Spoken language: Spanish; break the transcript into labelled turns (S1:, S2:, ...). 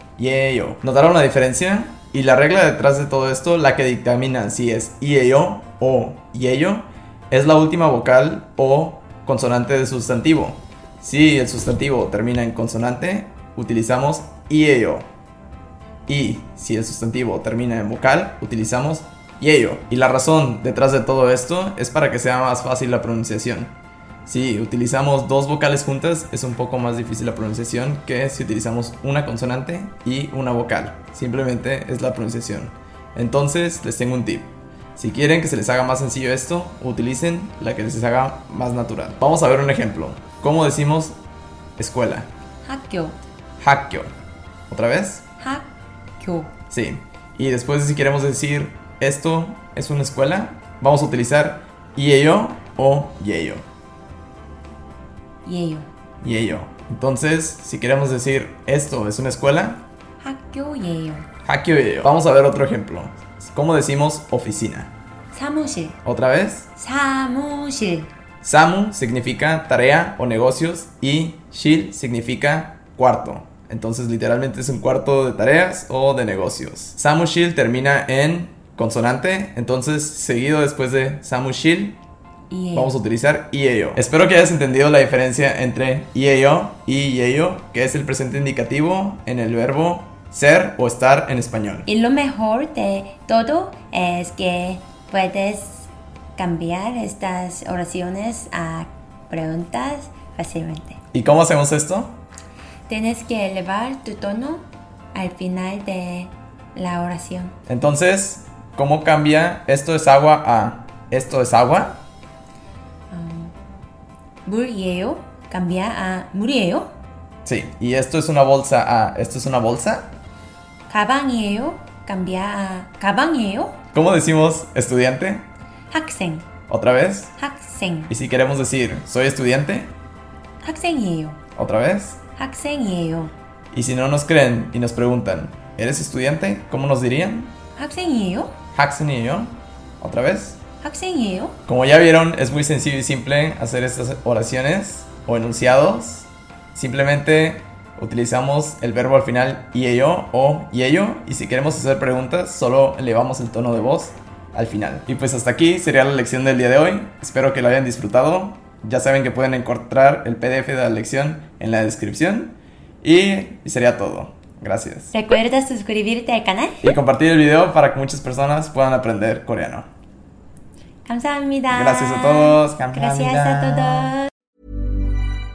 S1: yeyo. ¿Notaron la diferencia? Y la regla detrás de todo esto, la que dictamina si es ieyo o yeyo, es la última vocal o consonante del sustantivo. Si el sustantivo termina en consonante, utilizamos ieyo. Y si el sustantivo termina en vocal, utilizamos yeyo. Y la razón detrás de todo esto es para que sea más fácil la pronunciación. Si utilizamos dos vocales juntas, es un poco más difícil la pronunciación que si utilizamos una consonante y una vocal. Simplemente es la pronunciación. Entonces, les tengo un tip. Si quieren que se les haga más sencillo esto, utilicen la que les haga más natural. Vamos a ver un ejemplo. ¿Cómo decimos escuela?
S2: 학교.
S1: Hakyo. ¿Otra vez?
S2: 학교.
S1: Sí. Y después si queremos decir esto es una escuela, vamos a utilizar IEO o YEYO.
S2: 예요.
S1: YEYO. Entonces, si queremos decir esto es una escuela,
S2: 학교 예요.
S1: Hakyo yeyo. Vamos a ver otro ejemplo. ¿Cómo decimos oficina?
S2: 사무실.
S1: Otra vez.
S2: 사무실.
S1: Samu significa tarea o negocios y shil significa cuarto. Entonces literalmente es un cuarto de tareas o de negocios. Samu shil termina en consonante, entonces seguido después de samu shil
S2: 예요.
S1: vamos a utilizar IEO. Espero que hayas entendido la diferencia entre IEO y IEO, que es el presente indicativo en el verbo ser o estar en español.
S2: Y lo mejor de todo es que puedes cambiar estas oraciones a preguntas fácilmente.
S1: ¿Y cómo hacemos esto?
S2: Tienes que elevar tu tono al final de la oración.
S1: Entonces, ¿cómo cambia esto es agua a esto es agua?
S2: 물이에요. Cambia a 물이에요.
S1: Sí. ¿Y esto es una bolsa a esto es una bolsa?
S2: 가방이에요. Cambia a 가방이에요.
S1: ¿Cómo decimos estudiante?
S2: 학생,
S1: Otra vez.
S2: 학생,
S1: Y si queremos decir soy estudiante,
S2: 학생이에요.
S1: otra vez.
S2: 학생이에요.
S1: Y si no nos creen y nos preguntan, ¿eres estudiante? ¿Cómo nos dirían?
S2: 학생이에요.
S1: Haxen y yo. Otra vez.
S2: 학생이에요.
S1: Como ya vieron, es muy sencillo y simple hacer estas oraciones o enunciados. Simplemente utilizamos el verbo al final y ello o y ello. Y si queremos hacer preguntas, solo elevamos el tono de voz al final. Y pues hasta aquí sería la lección del día de hoy. Espero que lo hayan disfrutado. Ya saben que pueden encontrar el PDF de la lección en la descripción. Y sería todo. Gracias.
S2: Recuerda suscribirte al canal.
S1: Y compartir el video para que muchas personas puedan aprender coreano.
S2: 감사합니다.
S1: Gracias a todos.
S2: Gracias a todos.